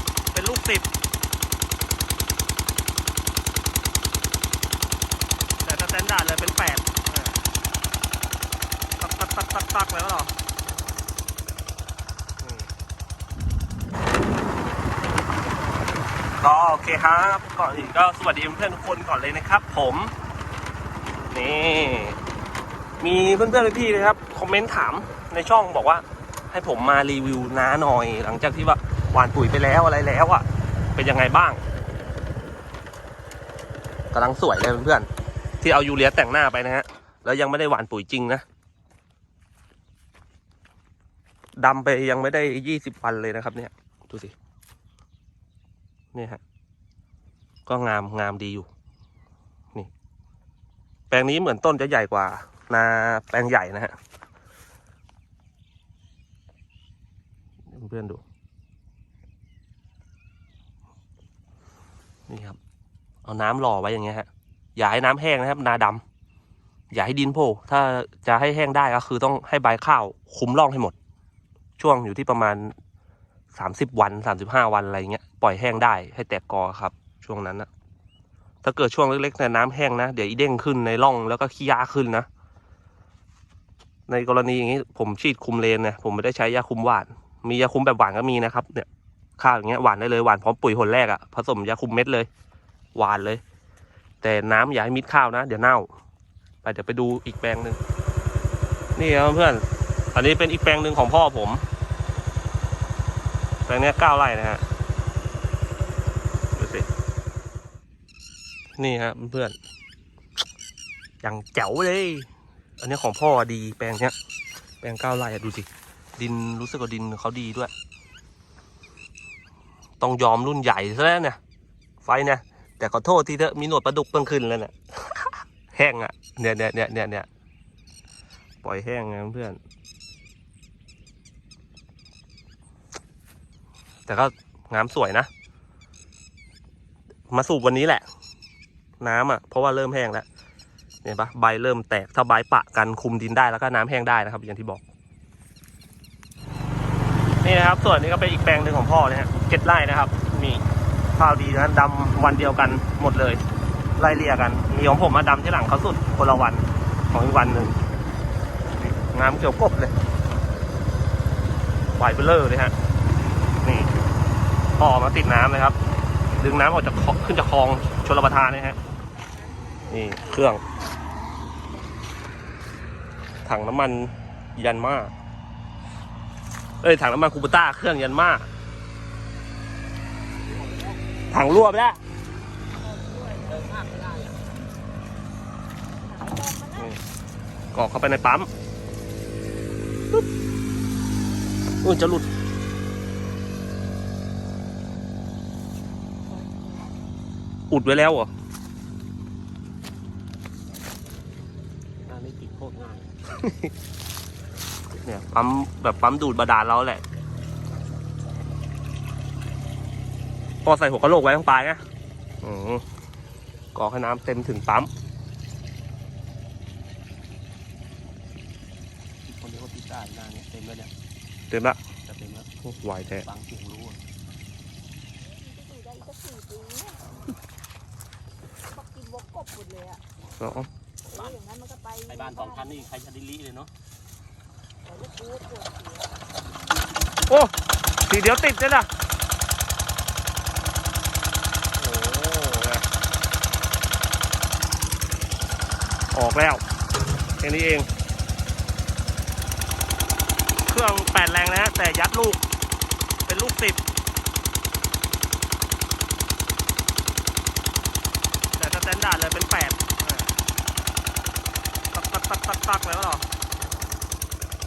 เป็นลูกสิบแต่สแตนดาร์ดเลยเป็นแปดตักตักตักตักตักแล้วหรอก็โอเคครับ ก่อนอื่นก็สวัสดีเพื่อนทุกคนก่อนเลยนะครับ ผม นี่ มีเพื่อนๆพี่นะครับ คอมเมนต์ถามในช่องบอกว่า ให้ผมมารีวิวน้าหน่อย หลังจากที่ว่าหวานปุ๋ยไปแล้วอะไรแล้วอะ่ะ เป็นยังไงบ้างกำลังสวยเลยเพื่อนๆที่เอายูเรียแต่งหน้าไปนะฮะแล้วยังไม่ได้หวานปุ๋ยจริงนะดำไปยังไม่ได้ยี่สิบวันเลยนะครับ เนี่ย ดูสิ เนี่ยฮะ ก็งามงามดีอยู่ นี่ แปลงนี้เหมือนต้นจะใหญ่กว่า นาแปลงใหญ่นะฮะ เพื่อนๆดู นี่ครับ เอาน้ำหล่อไว้อย่างเงี้ยฮะ อย่าให้น้ำแห้งนะครับ นาดำอย่าให้ดินโผล่ถ้าจะให้แห้งได้ก็คือต้องให้ใบข้าวคุมร่องให้หมด ช่วงอยู่ที่ประมาณสามสิบวันสามสิบห้าวันอะไรเงี้ยปล่อยแห้งได้ให้แตกกอครับ ช่วงนั้นนะถ้าเกิดช่วงเล็กๆในน้ำแห้งนะ เดี๋ยวอีเด้งขึ้นในร่องแล้วก็ขี้ยาขึ้นนะในกรณีอย่างนี้ผมฉีดคุมเลนนี่ยผมไม่ได้ใช้ยาคุมหวาน มียาคุมแบบหวานก็มีนะครับ เนี่ย ข้าวอย่างเงี้ยหวานได้เลยหวานพร้อมปุ๋ยหนแรกอะผสมยาคุมเม็ดเลย หวานเลย แต่น้ำอย่าให้มิดข้าวนะ เดี๋ยวเน่า ไปเดี๋ยวไปดูอีกแปลงหนึ่งนี่ครับเพื่อน อันนี้เป็นอีกแปลงหนึ่งของพ่อผมแปลงเนี้ยเก้าไร่นะฮะดูสินี่ฮะเพื่อนอย่างเจ๋วเลย อันนี้ของพ่อดีแปลงเนี้ย แปลงเก้าไร่ดูสิ ดินรู้สึกว่าดินเขาดีด้วย ต้องยอมรุ่นใหญ่ซะแล้วเนี่ย ไฟเนี่ย แต่ขอโทษทีเถอะมีหนวดปลาดุกเพิ่งขึ้นแล้วเนี่ยแห้งอะเนี่ยเนี่ยเนี่ยเนี่ยเนี่ยปล่อยแห้งไงเพื่อน แต่ก็งามสวยนะ มาสูบวันนี้แหละ น้ำอะ เพราะว่าเริ่มแห้งแล้วเนี่ยปะใบเริ่มแตกถ้าใบปะกันคุมดินได้แล้วก็น้ำแห้งได้นะครับ อย่างที่บอก นี่นะครับ ส่วนนี้ก็เป็นอีกแปลงหนึ่งของพ่อนะฮะเจ็ดไร่นะครับ มีข้าวดีนะดำวันเดียวกันหมดเลยไล่เลี่ยกัน มีของผมมาดำที่หลังเขาสุดคนละวันของอีกวันหนึ่งงามเกี่ยวกบเลยไหวเบลเลอร์เลยฮะนี่พ่อมาติดน้ำนะครับ ดึงน้ำออกจากขึ้นจากคลองชลประทานนะฮะนี่เครื่อง ถังน้ำมันยันมา เอ้ยถังน้ำมันคูปต้าเครื่องยันมาถังรั่วไปแล้วนี่กรอกเข้าไปในปั๊มปึ๊บอุ้ยจะหลุดอุดไว้แล้วเหรองานนี้ติดโคตรง่าย เนี่ยปั๊มแบบปั๊มดูดบาดาลเราแหละพอใส่หัวกะโหลกไว้ข้างปลายนะอืมกรอกให้น้ำเต็มถึงปั๊มคนนี้เขาติดได้งานนี้เต็มแล้วเนี่ยเต็มละจะเต็มแล้วโอ้ไหวแท้บางสิ่งรู้อะอยู่ได้อีกสักสี่ปีเนี่ยเขากินวกกบหมดเลยอะสองโอ้ยอย่างนั้นมันก็ไปไปบ้านสองพันนี่ใครจะดิลิเลยเนาะ โอ้ทีเดียวติดเลยนะโอ้นะออกแล้วแค่นี้เอง เครื่องแปดแรงนะฮะแต่ยัดลูก เป็นลูกสิบแต่สแตนดาร์ดเลยเป็นแปดตักตักตักตักตักแล้วหรอ